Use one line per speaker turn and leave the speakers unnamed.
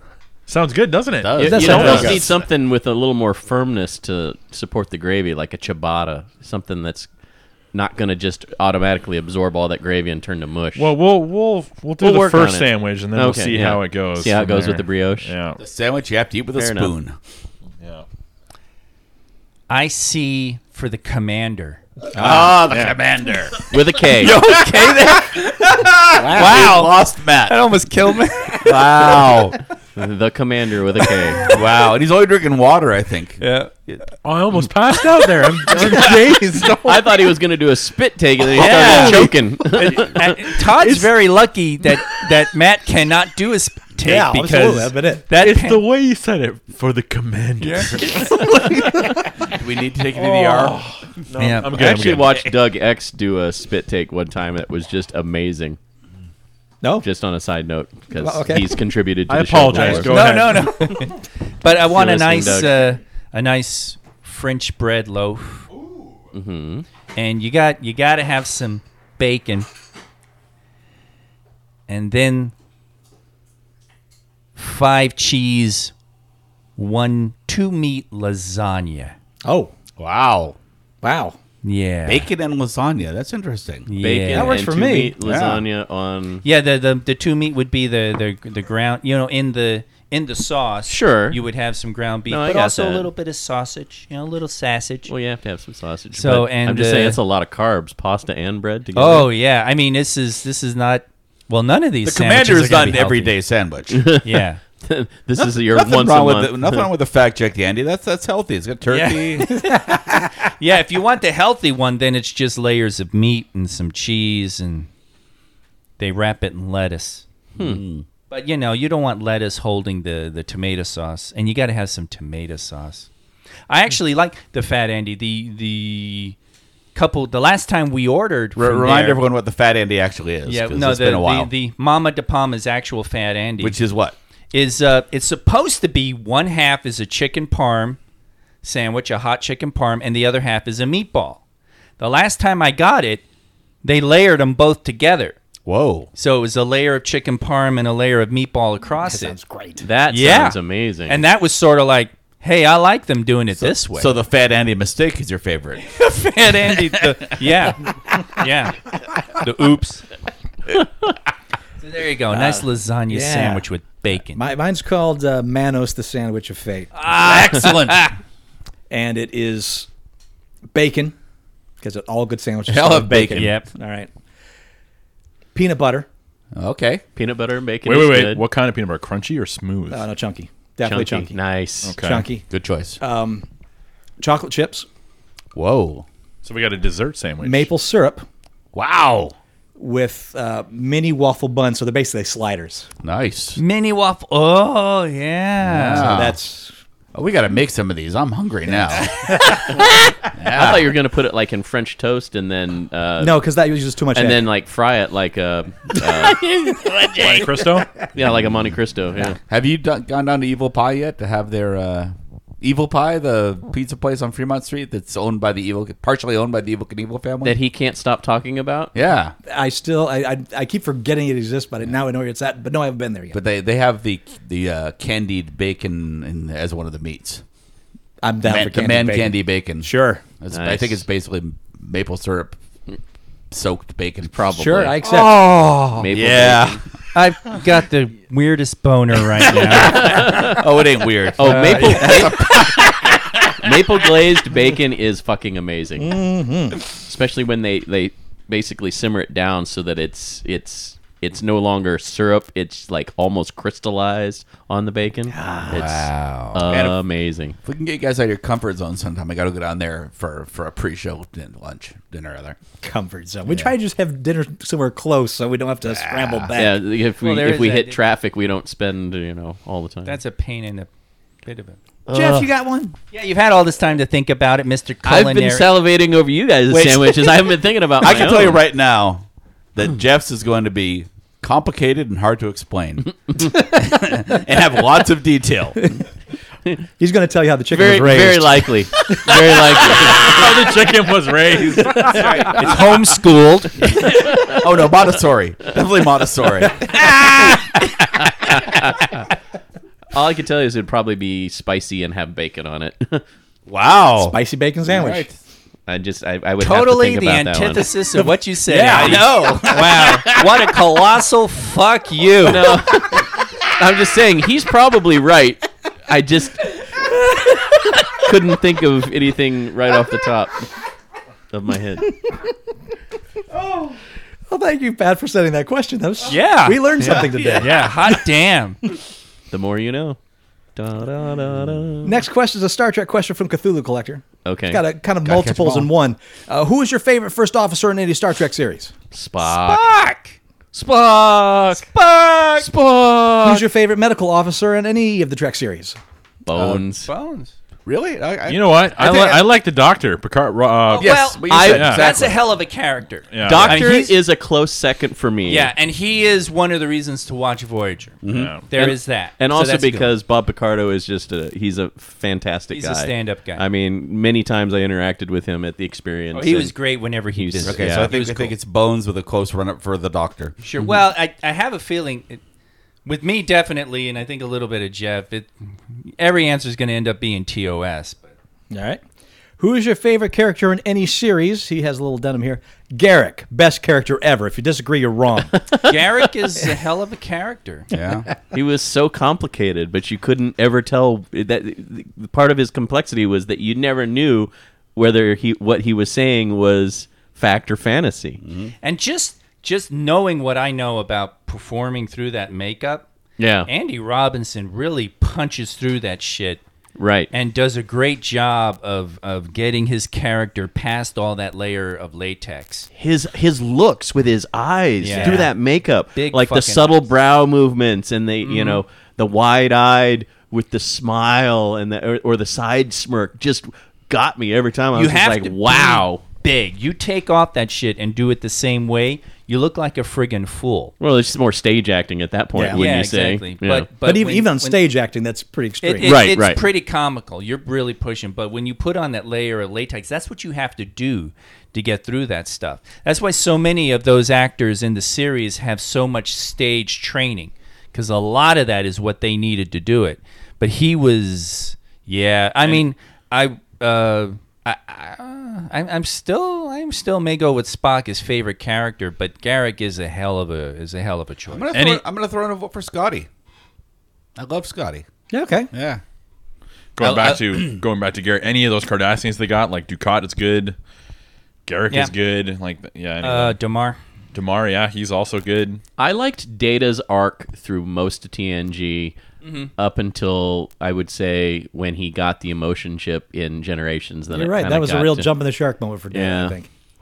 Sounds good, doesn't it?
Does.
You,
Oh, That
you
sounds
almost
good.
need something with a little more firmness to support the gravy, like a ciabatta, something that's not going to just automatically absorb all that gravy and turn to mush.
Well, we'll we'll we'll do
We'll
the
work
first
on it.
sandwich, and then we'll
Okay,
see
yeah.
how it goes.
See how it
from
goes
there.
with the brioche.
Yeah.
The sandwich you have to eat with a
Fair enough.
spoon.
yeah.
I see for the commander.
Ah, the commander.
with a K.
okay, that,
wow. Lost Matt.
almost killed me.
Wow.
the commander with a K.
wow. And he's only drinking water, I think.
yeah.
Oh, I almost passed out there. I'm, I'm dazed.
I thought he was going to do a spit take, and then he
Yeah.
started choking.
Uh, Todd's very lucky that that Matt cannot do his take
Yeah,
because
absolutely. That'd been it.
that
It's
pan-
the way you said it for the commander.
Do we need to take an EDR?
yeah.
I'm
I
good.
actually
I'm good.
watched Doug X do a spit take one time that was just amazing.
No,
Just on a side note, because
Well, okay.
he's contributed to
I
the show
apologize.
before.
Go
no,
ahead.
no, no. but I want a
listening,
nice uh,
Doug.
a nice French bread loaf.
Mm-hmm.
And you got you got to have some bacon. And then five cheese, one two meat lasagna.
Oh,
Wow.
wow.
Yeah.
Bacon and lasagna. That's interesting.
Yeah.
Bacon
That works
and
for
two
me.
meat lasagna on.
Yeah, the, the the two meat would be the, the the ground, you know, in the in the sauce.
Sure.
you would have some ground beef,
No, I
but
got
also
that.
a little bit of sausage, you know, a little sausage.
Well, you have to have some sausage.
So,
but I'm
and,
just saying
uh,
it's a lot of carbs, pasta and bread together.
Oh yeah, I mean this is this is not well none of these.
The commander
sandwiches
is
are gonna
not an
be healthy.
everyday sandwich.
Yeah,
this is your
nothing
once
wrong
a
with
month.
the, nothing wrong with the fact check, Andy. That's that's healthy. It's got turkey.
yeah. If you want the healthy one, then it's just layers of meat and some cheese, and they wrap it in lettuce.
Hmm.
But you know, you don't want lettuce holding the the tomato sauce, and you got to have some tomato sauce.
Hmm.
I actually like the fat Andy. The the couple the last time we ordered.
R-
from
remind
there-
everyone what the fat Andy actually is.
Yeah,
'cause
no,
it's
the,
been a while.
the the Mama de Palma's actual fat Andy,
which is what?
is uh, it's supposed to be one half is a chicken parm sandwich, a hot chicken parm, and the other half is a meatball. The last time I got it, they layered them both together.
Whoa.
So it was a layer of chicken parm and a layer of meatball across it.
that
Yeah.
sounds amazing.
And that was sort of like, hey, I like them doing it this way.
So the fat Andy mistake is your favorite.
Fat Andy, the, yeah, yeah, the oops. so there you go, nice lasagna
yeah.
sandwich with bacon.
My, mine's called uh, Manos, the Sandwich of Fate,
Excellent.
and it is bacon because all good sandwiches
Hell
start
of
with
bacon.
yep.
All right, peanut butter.
Okay.
peanut butter and bacon.
Wait, wait,
is
wait.
good.
What kind of peanut butter? Crunchy or smooth?
Oh no, chunky.
chunky?
Definitely chunky.
Nice.
Okay.
Chunky.
Good choice.
Um, chocolate chips,
Whoa.
So we got a dessert sandwich.
maple syrup
Wow.
with uh, mini waffle buns. So they're basically sliders.
Nice.
Mini waffle. Oh yeah.
Ah.
That's
Oh, we got to make some of these. I'm hungry now.
I thought you were gonna put it like in French toast and then uh,
no, because that uses too much.
and
egg.
then like fry it like a uh,
Monte Cristo.
yeah like a Monte Cristo. Yeah.
have you done, gone down to Evil Pie yet to have their uh, Evil Pie, the pizza place on Fremont Street that's owned by the evil, partially owned by the Evil Knievel family?
That he can't stop talking about.
yeah,
I still I, I I keep forgetting it exists, but now I know where it's at. But no, I haven't been there yet.
but they they have the the uh, candied bacon in, as one of the meats.
I'm down
Man-
for
the
candy
man
bacon.
candy bacon.
Sure,
It's- I
Nice.
think it's basically maple syrup soaked bacon.
Probably.
sure, I accept.
Maple
Yeah.
bacon.
I've got the weirdest boner right now.
oh, it ain't weird.
Oh, maple. maple glazed bacon is fucking amazing, Mm-hmm. especially when they they basically simmer it down so that it's it's it's no longer syrup. It's like almost crystallized on the bacon. It's
Man, if-
amazing.
If we can get you guys out of your comfort zone sometime, I got to go down there for, for a pre show lunch, dinner, rather.
comfort zone. We try to just have dinner somewhere close so we don't have to scramble back.
Yeah, Uh, if we
Well, there
if
is
we
that.
hit traffic, we don't spend you know all the time.
That's a pain in the bit of it.
Jeff, you got one?
Yeah, you've had all this time to think about it, Mister
I've
Culinary.
been salivating over you guys'
Wait.
sandwiches. I haven't been thinking about.
I
my
can tell
own.
you right now that Jeff's is going to be complicated and hard to explain and have lots of detail.
He's going to tell you how the chicken
Very,
was raised.
very likely. Very likely.
How the chicken was raised.
it's homeschooled.
Oh, no, Montessori. Definitely Montessori.
All I can tell you is it'd probably be spicy and have bacon on it.
Wow.
Spicy bacon sandwich.
I just, I, I would
Totally
have to think
the
about that one.
antithesis of what you said.
Yeah,
I
I
know. wow. What a colossal fuck you.
No, I'm just saying he's probably right. I just couldn't think of anything right off the top of my head.
Well, thank you, Pat, for sending that question. That was
Yeah.
We learned something today.
Yeah, hot damn.
The more you know. Da, da, da, da.
Next question is a Star Trek question from Cthulhu Collector.
Okay.
It's got a kind
Gotta
of
catch 'em
multiples in
all.
one. Uh, who is your favorite first officer in any Star Trek series?
Spock.
Spock. Spock. Spock.
Uh,
Who's your favorite medical officer in any of the Trek series?
Oh,
Bones.
Bones.
Really? I, I,
You know what? I,
think
li-
I-
I like the doctor, Picard.
Oh.
Uh,
Yes,
well,
what you
I-
said,
that's
exactly.
a hell of a character.
yeah.
Doctor
I mean, he's-
is a close second for me.
Yeah, and he is one of the reasons to watch Voyager. There is
Yeah.
that,
Mm-hmm. And
So
also
that's good.
because Bob Picardo is just a he's a fantastic
He's a
guy.
stand-up guy. Oh,
I mean, many times I interacted with him at the experience.
he was
and-
great whenever he
He's-
visited.
Okay,
Yeah.
so I
He
think,
was
I think
cool.
it's Bones with a close run up for the doctor.
Sure. Well, I, I have a feeling, it, with me definitely, and I think a little bit of Jeff. It, every answer is going to end up being TOS. But
All right. Who is your favorite character in any series? He has a little denim here. Garrick, best character ever. If you disagree, you're wrong.
Garrick is a hell of a character.
Yeah.
He was so complicated, but you couldn't ever tell that the part of his complexity was that you never knew whether he what he was saying was fact or fantasy.
And just just knowing what I know about performing through that makeup,
Yeah,
Andy Robinson really punches through that shit
right.
and does a great job of of getting his character past all that layer of latex.
his his looks with his eyes
Yeah.
through that makeup,
Big
like the
fucking
subtle
eyes. Mm-hmm.
brow movements and the you know the wide eyed with the smile and the or, or the side smirk just got me every time. I
you
was just
have
like,
to be
wow.
big. You take off that shit and do it the same way. You look like a friggin' fool.
Well, it's just more stage acting at that point,
Yeah.
wouldn't
yeah,
you say?
exactly.
Yeah.
But, but
but even,
when-
even on
when-
stage acting, that's pretty extreme.
It, it-
Right,
it's
right.
pretty comical. You're really pushing, but when you put on that layer of latex, that's what you have to do to get through that stuff. That's why so many of those actors in the series have so much stage training because a lot of that is what they needed to do it. But he was, yeah. I mean, I. Uh, I, I, I'm I'm still, I'm still may go with Spock as favorite character, but Garrick is a hell of a is a hell of a choice.
I'm going
Any-
to throw in a vote for Scotty. I love Scotty.
Yeah, okay.
Yeah.
Going
Oh,
I-
back
uh,
I-
to going back to Garrett. Any of those Cardassians they got, like Ducat is good. Garrick
Yeah.
is good. Like yeah, anyway.
Uh, Damar.
Damar, yeah, he's also good.
I liked Data's arc through most of TNG
Mm-hmm.
up until I would say when he got the emotion chip in Generations. Then
You're
it
right.
kinda
That was a
got
real
to-
jump in the shark moment for Dan, I
Yeah.
think.